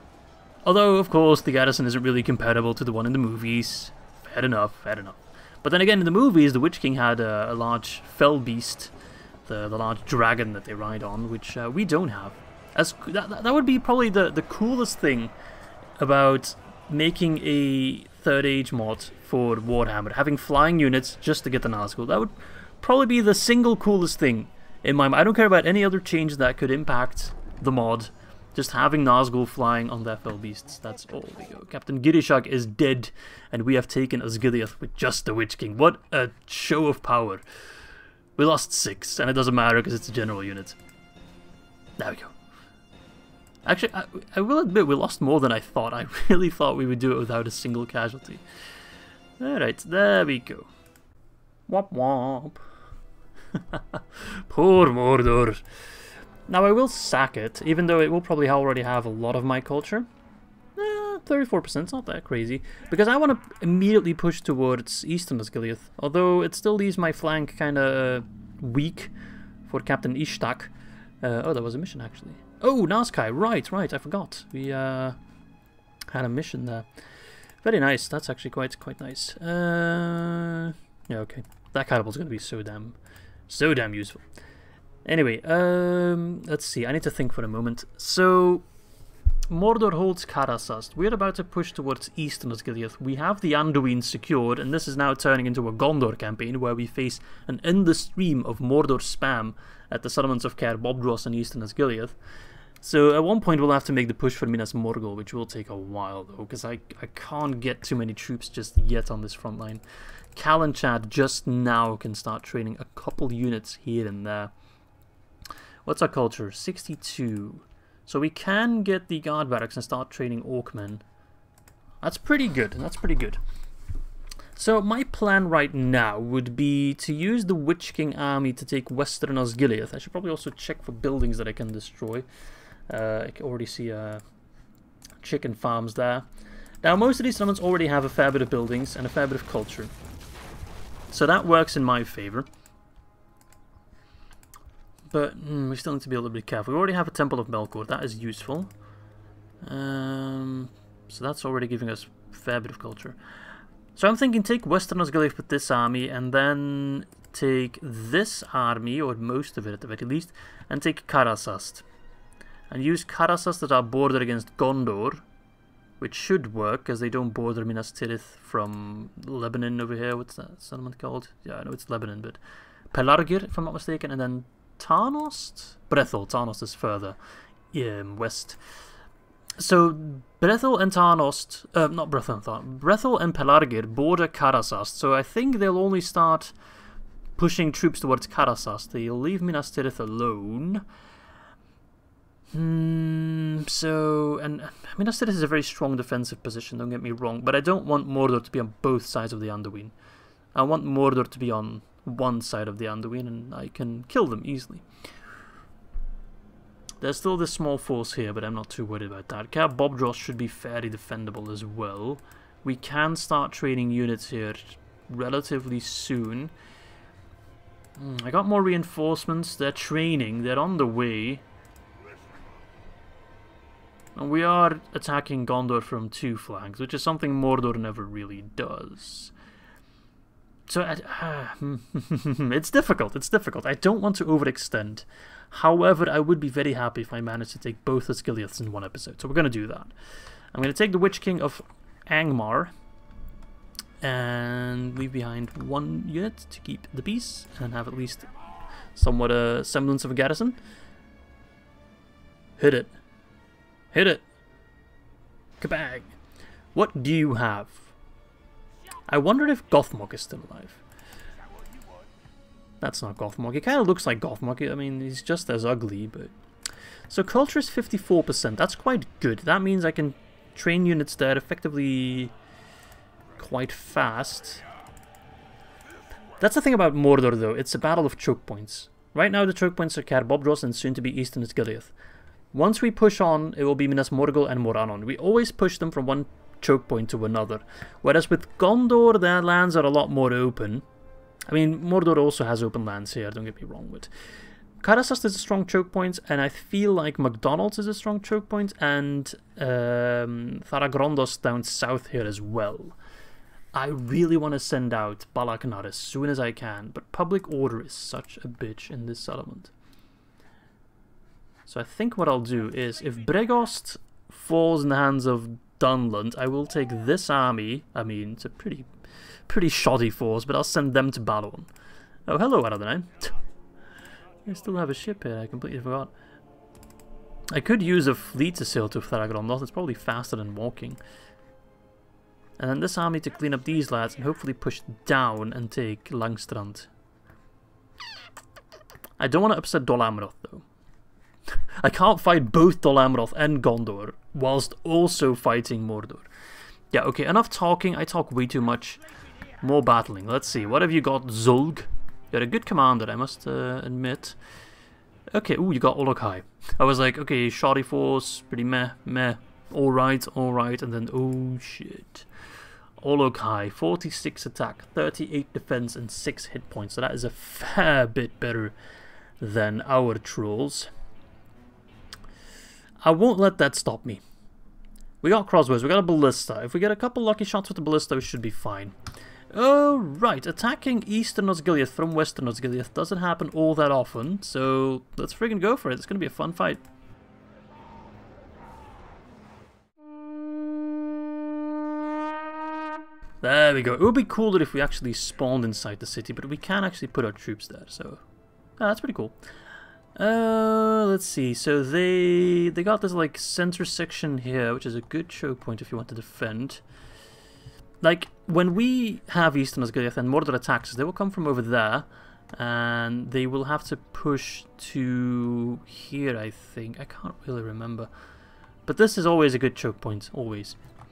Although, of course, the garrison isn't really comparable to the one in the movies. Fair enough, fair enough. But then again, in the movies, the Witch King had a, a large fell beast, the, the large dragon that they ride on, which uh, we don't have. As that, that would be probably the, the coolest thing about making a Third Age mod for Warhammer, having flying units just to get the Nazgul. That would probably be the single coolest thing in my mind. I don't care about any other change that could impact the mod. Just having Nazgul flying on their fell beasts. That's all we go. Captain Girishag is dead, and we have taken Osgiliath with just the Witch King. What a show of power. We lost six, and it doesn't matter because it's a general unit. There we go. Actually, I, I, will admit we lost more than I thought. I really thought we would do it without a single casualty. Alright, there we go. Womp womp. Poor Mordor. Now I will sack it, even though it will probably already have a lot of my culture. Eh, 34%, not that crazy. Because I want to immediately push towards Eastern Osgiliath. Although it still leaves my flank kind of weak for Captain Ishtak. Uh, oh, that was a mission actually. Oh, Nazkai, right, right, I forgot. We uh, had a mission there. Very nice, that's actually quite quite nice. Uh, yeah, okay. That catapult's going to be so damn, so damn useful. Anyway, um, let's see. I need to think for a moment. So, Mordor holds Karasast. We're about to push towards Eastern Osgiliath. We have the Anduin secured, and this is now turning into a Gondor campaign where we face an endless stream of Mordor spam at the settlements of Caer Bobdros and Eastern Osgiliath. So at one point we'll have to make the push for Minas Morgul, which will take a while though, because I, I can't get too many troops just yet on this front line. Calanchad just now can start training a couple units here and there. What's our culture? 62. So we can get the guard barracks and start training Orkmen. That's pretty good. That's pretty good. So my plan right now would be to use the Witch King army to take Western Osgiliath. I should probably also check for buildings that I can destroy. Uh, I can already see a chicken farms there. Now, most of these settlements already have a fair bit of buildings and a fair bit of culture. So that works in my favour. But mm, we still need to be a little bit careful. We already have a Temple of Melkor. That is useful. Um, so that's already giving us a fair bit of culture. So I'm thinking take Western Osgiliath with this army and then take this army, or most of it at the very least, and take Karasast. And use Karasast as our border against Gondor, which should work, because they don't border Minas Tirith from Lebennin over here. What's that settlement called? Yeah, I know it's Lebennin, but Pelargir, if I'm not mistaken, and then Tarnost? Brethil. Tarnost is further um, west. So Brethil and Tarnost, uh, not Brethil and Tarnost, Brethil and Pelargir border Karasast, so I think they'll only start pushing troops towards Karasast. They'll leave Minas Tirith alone. Hmm, so, and Minas this is a very strong defensive position, don't get me wrong, but I don't want Mordor to be on both sides of the Anduin. I want Mordor to be on one side of the Anduin, and I can kill them easily. There's still this small force here, but I'm not too worried about that. Caer Bobdros should be fairly defendable as well. We can start training units here relatively soon. Mm, I got more reinforcements. They're training. They're on the way. And we are attacking Gondor from two flanks, which is something Mordor never really does. So, uh, it's difficult, it's difficult. I don't want to overextend. However, I would be very happy if I managed to take both Osgiliaths in one episode. So we're going to do that. I'm going to take the Witch King of Angmar and leave behind one unit to keep the peace and have at least somewhat a semblance of a garrison. Hit it. Hit it. Kabang. What do you have? I wonder if Gothmog is still alive. That's not Gothmog. He kind of looks like Gothmog. I mean, he's just as ugly, but... So culture is 54%. That's quite good. That means I can train units there effectively quite fast. That's the thing about Mordor, though. It's a battle of choke points. Right now, the choke points are Caer Bobdros and soon to be Eastern Osgiliath. Once we push on, it will be Minas Morgul and Morannon. We always push them from one choke point to another. Whereas with Gondor, their lands are a lot more open. I mean, Mordor also has open lands here, don't get me wrong, but Karasast is a strong choke point, and I feel like McDonald's is a strong choke point, and um, Tharagrondos down south here as well. I really want to send out Balaknar as soon as I can, but public order is such a bitch in this settlement. So I think what I'll do is, if Bregost falls in the hands of Dunland, I will take this army. I mean, it's a pretty, pretty shoddy force, but I'll send them to Balorn. Oh, hello, another name. I still have a ship here, I completely forgot. I could use a fleet to sail to Tharagrondot, it's probably faster than walking. And then this army to clean up these lads and hopefully push down and take Langstrand. I don't want to upset Dol Amroth though. I can't fight both Dol Amroth and Gondor whilst also fighting Mordor. Yeah, okay, enough talking. I talk way too much. More battling. Let's see. What have you got, Zulg? You're a good commander, I must uh, admit. Okay, ooh, you got Olog-hai. I was like, okay, shoddy force, pretty meh, meh. Alright, alright, and then, oh shit. Olog-hai, 46 attack, 38 defense, and 6 hit points. So that is a fair bit better than our trolls. I won't let that stop me. We got crossbows, we got a ballista. If we get a couple lucky shots with the ballista, we should be fine. Oh, right. Attacking Eastern Osgiliath from Western Osgiliath doesn't happen all that often, so let's friggin' go for it. It's gonna be a fun fight. There we go. It would be cooler if we actually spawned inside the city, but we can actually put our troops there, so... Ah, that's pretty cool. Uh, let's see. So they they got this like center section here, which is a good choke point if you want to defend. Like when we have Eastern Osgiliath and Mordor attacks, they will come from over there, and they will have to push to here. I think I can't really remember, but this is always a good choke point, always.